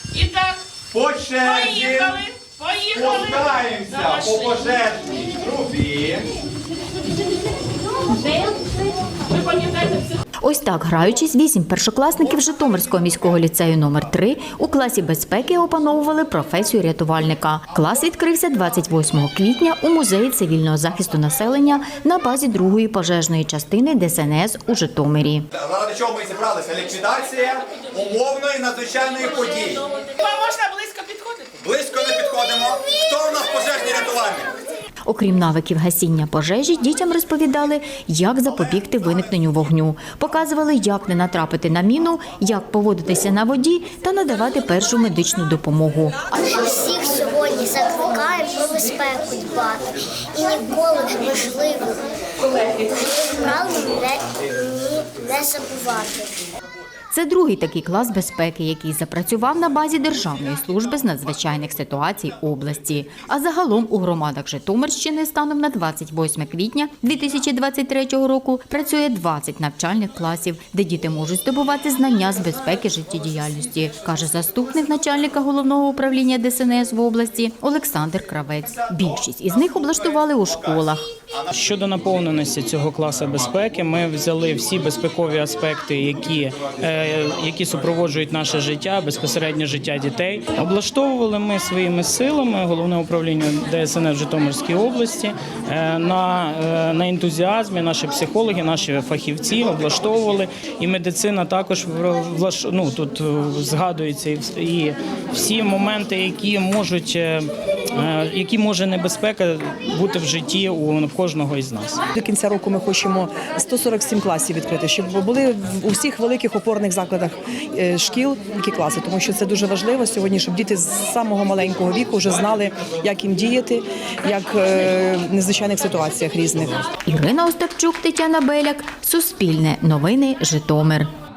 І так, По черзі поїхали, поїхали. повертаємося по пожежній трубі. Ви пам'ятаєте? Ось так, граючись, вісім першокласників Житомирського міського ліцею номер 3 у класі безпеки опановували професію рятувальника. Клас відкрився 28 квітня у музеї цивільного захисту населення на базі другої пожежної частини ДСНС у Житомирі. Заради чого ми зібралися? Ліквідація умовної надзвичайної події. Можна близько підходити? Близько не підходимо. Хто у нас пожежний рятувальник? Окрім навиків гасіння пожежі, дітям розповідали, як запобігти виникненню вогню. Показували, як не натрапити на міну, як поводитися на воді та надавати першу медичну допомогу. Всіх сьогодні закликаємо про безпеку дбати і ніколи важливих правил не, не забувати. Це другий такий клас безпеки, який запрацював на базі Державної служби з надзвичайних ситуацій області. А загалом у громадах Житомирщини станом на 28 квітня 2023 року працює 20 навчальних класів, де діти можуть здобувати знання з безпеки життєдіяльності, каже заступник начальника головного управління ДСНС в області Олександр Кравець. Більшість із них облаштували у школах. Щодо наповненості цього класу безпеки, ми взяли всі безпекові аспекти, які, е, які супроводжують наше життя, безпосередньо життя дітей. Облаштовували ми своїми силами головне управління ДСНС в Житомирській області е, на, е, на ентузіазмі. Наші психологи, наші фахівці облаштовували, і медицина також ну, тут згадується і всі моменти, які можуть, які може небезпека бути в житті у кожного із нас. До кінця року ми хочемо 147 класів відкрити, щоб були в усіх великих опорних закладах е, шкіл які класи, тому що це дуже важливо сьогодні, щоб діти з самого маленького віку вже знали, як їм діяти, як е, в незвичайних ситуаціях різних. Ірина Остапчук, Тетяна Беляк, Суспільне, Новини, Житомир.